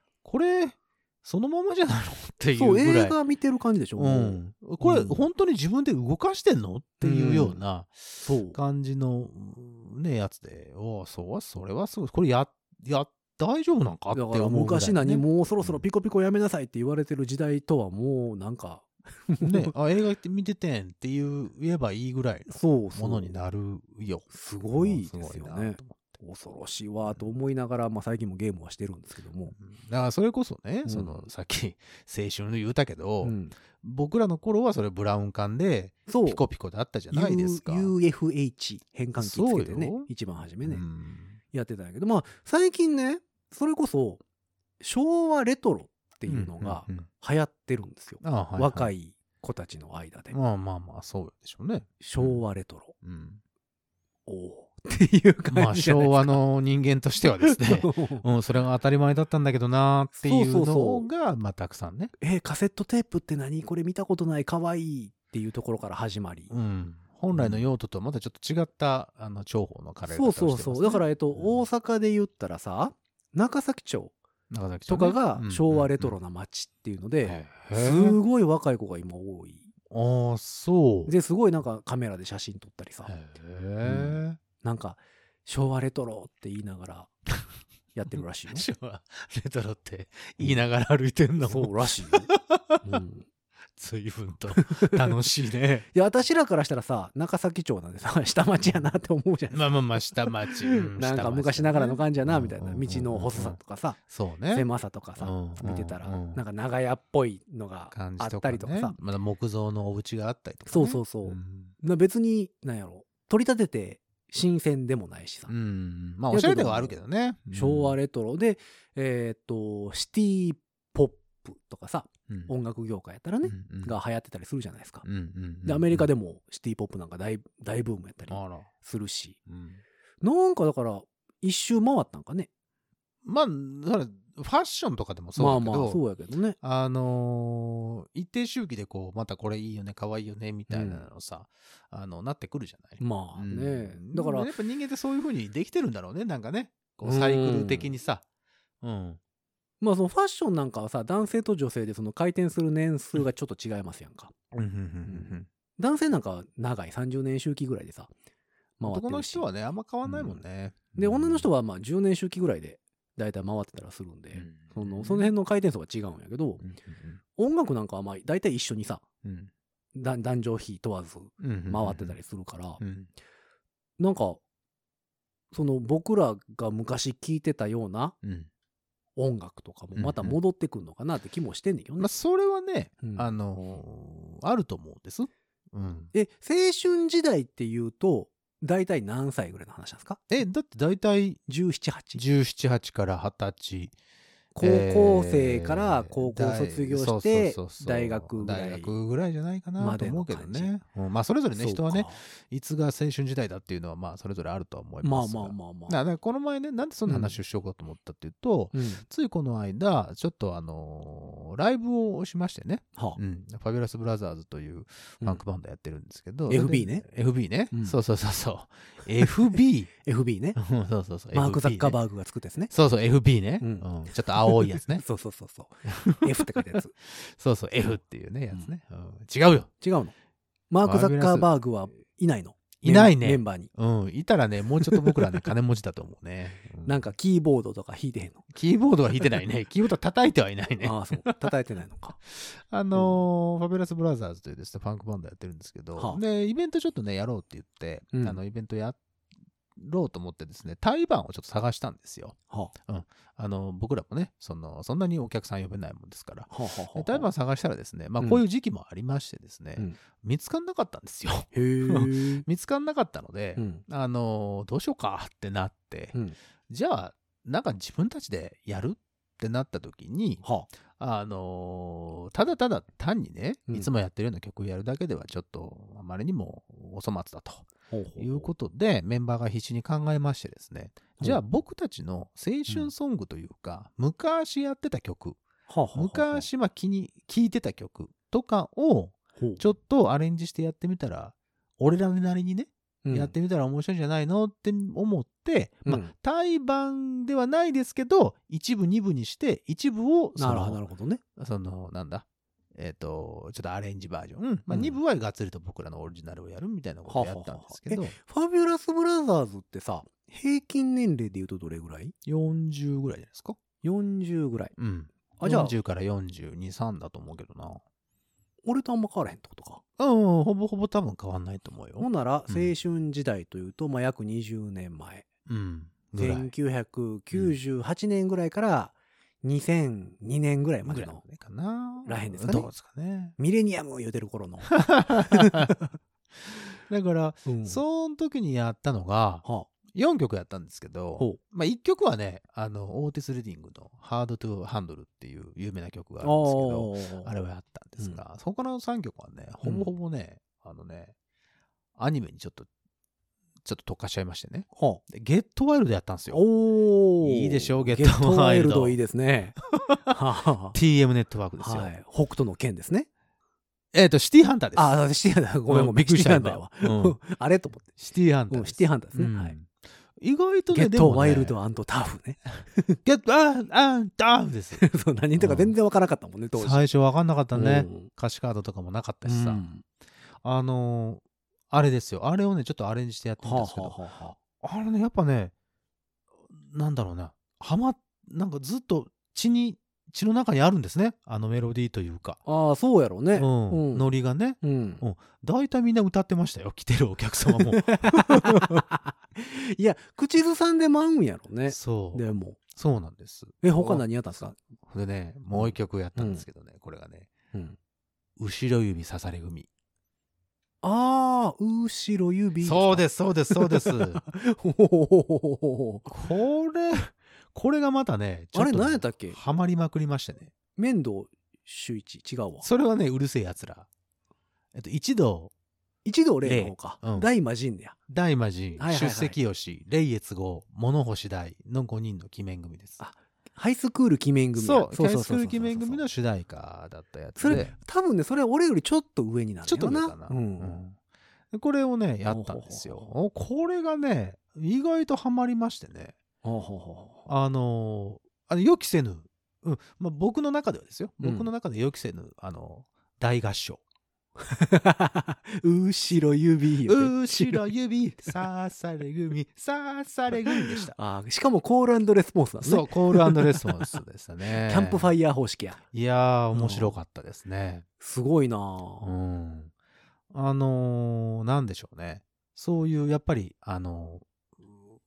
これ、そのままじゃないのっていそうう、ぐら映い。画見てる感じでしょ、うもう。ん、これ、うん本当に自分で動かしてんのっていうようなそう。感じの、ね、やつで、おうそうは、それはすごい。これや、や、大丈夫なんだかってか思うぐららいね、昔何もうそろそうろんピコピコやめなさいって言われてる時代とはもうなんか、 ね、あ、映画って見ててんっていう言えばいいぐらいそうのそうものになるよ。すごいですすごよいなと思っねて。恐ろしいわと思いながら、まあ最近もゲームはしてるんですけども。うんだからそれこそね、うんそのさっき青春言うたけど、うん僕らの頃はそれブラウン管でそう。ピコピコだったじゃないですか。 U- UFH 変換器つけてねそうよ、一番初めね、うんやってたんやけど、まあ最近ね、それこそ昭和レトロっていうのがうんうん流行ってるんですよ。あはいはい若い子たちの間で。まあまあまあそうでしょうね。昭和レトロ。 うんおおうっていうま感あじじゃないで昭すか。、和の人間としてはですね そううん、それが当たり前だったんだけどなーっていうそうそうそのが、まあたくさんね。えーカセットテープって何これ見たことないかわいいっていうところから始まり、うん、本来の用途とはまたちょっと違ったあの重宝のカレーそうそうそうだから、えっと、うん大阪で言ったらさ中崎町長崎と町かねが昭和レトロうんな街っていうのうんうんでへ、すーごい若い子が今多いああそうですごいなんかカメラで写真撮ったりさ、へえ、なんか昭和レトロって言いながらやってるらしい よ昭和レトロって言いながら歩いてんのそうら しいよ、うん随分と楽しい ねいや私らからしたらさ中崎町なんでさ下町やなって思うじゃないまあまあまあ下町、うなん下町だかね昔ながらの感じやなみたいな道うんうんうんの細さとかさそうね狭さとかさうん見てたらうんなんか長屋っぽいのが感あじっとたか,、りね、とかさまだ木造のお家があったりとか、ね、そうそうそううんな別になんやろ取り立てて新鮮でもないしさうんまあおしゃれではあるけどね昭和レ、レトロでえーっとシティポップとかさうん音楽業界やったらねうんうんが流行ってたりするじゃないですかうんうんでアメリカでももシティポップなんか大大ブームやったりあら、するしうんなんかだから一周回ったんかねまあそれファッションとかでもそまあうだけど、まあそうやけどねあのー一定周期でこうまたこれいいよね可愛いよねみたいなのさ、あのなってくるじゃない、まあねうんだからやっぱ人間ってそういうふうにできてるんだろうねなんかねこううんサイクル的にさうん、まあそのファッションなんかはさ男性と女性でその回転する年数がちょっと違いますやんかうんうんうん男性なんかは長い30年周期ぐらいでさうん、回ってるし男の人はねあんま変わんないもんね、で女の人は、はまあ10年周期ぐらいで大体回ってたらするんで、うんそのその辺の回転数は違うんやけどうん音楽なんかはまあ大体一緒にさうんうんだ男女比問わずうんうんうん回ってたりするから、うんなんかその僕らが昔聴いてたようなうん音楽とかもうんうんまた戻ってくるのかなって気もしてんねんけどねまあ、それはね、うんあのーあると思うんです。うん、え青春時代っていうと大体何歳ぐらいの話なんですかえだって大体1718 1718から20歳高校生から高校卒業して大学ぐら大い学ぐらいじゃないかなまとで思のうけど感じね、うんまあそれぞれねそう人はねかいつが青春時代だっていうのはまあそれぞれあるとは思いまあますがまあまあまなあ、だからこの前ねなんでそんな話をしようかと思ったっていうと、うんついこの間ちょっとあのーライブをしましてね、はうあん、ファビュラスブラザーズというファンクバンドやってるんですけど、うん FB ね FB ね、うんそうそうそうそう FB FB ねうんそうそうそうマーク・ザッカーーバーグが作ったやつねそうそう FB ね、うんうんちょっと青いやつ ねそうそうそうそう F って書いたやつ そうそう F っていうねやつね、うん違うよ違うのマーク・ザッカーバーグはいないのいないねメンバーにうんいたらねもうちょっと 僕らね金持ちだと思うね、うなんかキーボードとか弾いてへんのキーボードは弾いてない ねキーボードは叩いてはいないねああそう叩いてないのかあのーファビュラスブラザーズというですね、ファンクバンドやってるんですけど、はあで、イベントちょっとね、やろうって言って、うんあの、イベントやろうと思ってですね、台湾をちょっと探したんですよ。はあの、僕らもね、その、そんなにお客さん呼べないもんですから。あはあはあはあで台湾探したらですね、まあ、うんこういう時期もありましてですね、うん見つかんなかったんですよ。へえ見つかんなかったので、うんあのーどうしようかってなって、うんじゃあ、なんか自分たちでやるってなった時に、はああのーただただ単にね、うんいつもやってるような曲をやるだけではちょっとあまりにもお粗末だとほうほうほういうことでメンバーが必死に考えましてですねうんじゃあ僕たちの青春ソングというか、昔やってた曲はあはあはあ昔まあ気に聴いてた曲とかをほうちょっとアレンジしてやってみたら俺らなりにね、うんやってみたら面白いんじゃないのって思って、まうあん対バンではないですけど一部二部にして一部をそなるほのどなるほどねその、なんだ、えっ、と、ちょっとアレンジバージョン。うんまあ、うん2部はがっつりと僕らのオリジナルをやるみたいなことをやったんですけど、ファビュラス・ブラザーズってさ平均年齢で言うとどれぐらい40ぐらいじゃないですか。 40ぐらいうん。あじゃあ40から42、3だと思うけどな。俺とあんま変わらへんってことかうん、ほぼほぼ多分変わんないと思うほよん。なら青うん春時代というと、まあ約20年前うん。ぐらい。 1998年ぐらいから2002年ぐらいまぐでらいなののかな。らへんですかね。どうですかねミレニアム言うてる頃の、だから、 その時にやったのが、は4曲やったんですけほどう、まあ、1曲はね、あの、オーティス・レディングのハード・トゥ・ハンドルっていう有名な曲があ、あるんですけど、ああれはやったんですが、そこからの3曲はね、ほぼほぼね、あのね、アニメにちょっと、ちょっと特化しちゃいましてね。はでゲットワイルドやったんですよ。おーいいでしょうゲットワイルワイルドドいいです ねは TM ネットワークですあよ。はい北斗の剣ですねえっ、と、シティハンターです。ああシティハンターごめんごうんめんびっくりシしテたィハンターやわ、今うあれと思ってシティハンタうーんです。シティハンターですね、うんはい、意外とゲね、ッでトもねワイルドターフね ゲット、あーあー、ダーンです。そう何言ってるか全然わからなかったも んね当時最初わかんなかったねう。ん歌詞カードとかもなかったうしさ。んあのーあれですよ。あれをね、ちょっとアレンジしてやってみたんはですけあど、はあはあはああれね、やっぱね、なんだろうな、はま、なんかずっと血に、血の中にあるんですね。あのメロディーというか。ああそうやろうねうん。うんノリがね。うんうん。大体みんな歌ってましたよ。来てるお客様 も。いや口ずさんで舞うんやろうねそう。でもそうなんです。え他何やったんですか、でね、もう一曲やったんですけどね、これがね、うん、後ろ指刺され組。ああ後ろ指そうすです、そうです、そうです。 かほほほほほほこれ、これがまたね、ちょあれとね何やったっけハマりまくりましたね。面倒周一違うわそれはね、うるせえ奴ら。えっと、一同、一度例の方か、うん大魔神でや大魔神、はいはいは出い席吉、霊越号、物干大の5人の鬼面組です。あハイスクール鬼面組やそう、キャイスクール鬼面組の主題歌だったやつそで、れ多分ねそれは俺よりちょっと上になるちょっとよな上かな、うん うんでこれをね、やったんですよ。おこれがね、意外とハマりましてね、ほうほうほうあのーあの予期せぬ、うんまあ、僕の中ではですよ、うん僕の中で予期せぬ、あの大合唱。後ろ指言うて後ろ指、刺され組、刺され組でした。 あーしかもコールレスポンスだね。そう、コールレスポンスでしたねキャンプファイヤー方式やいやー、面白かったですね。すごいなうあん。あのーなんでしょうね。そういう、やっぱり、あのー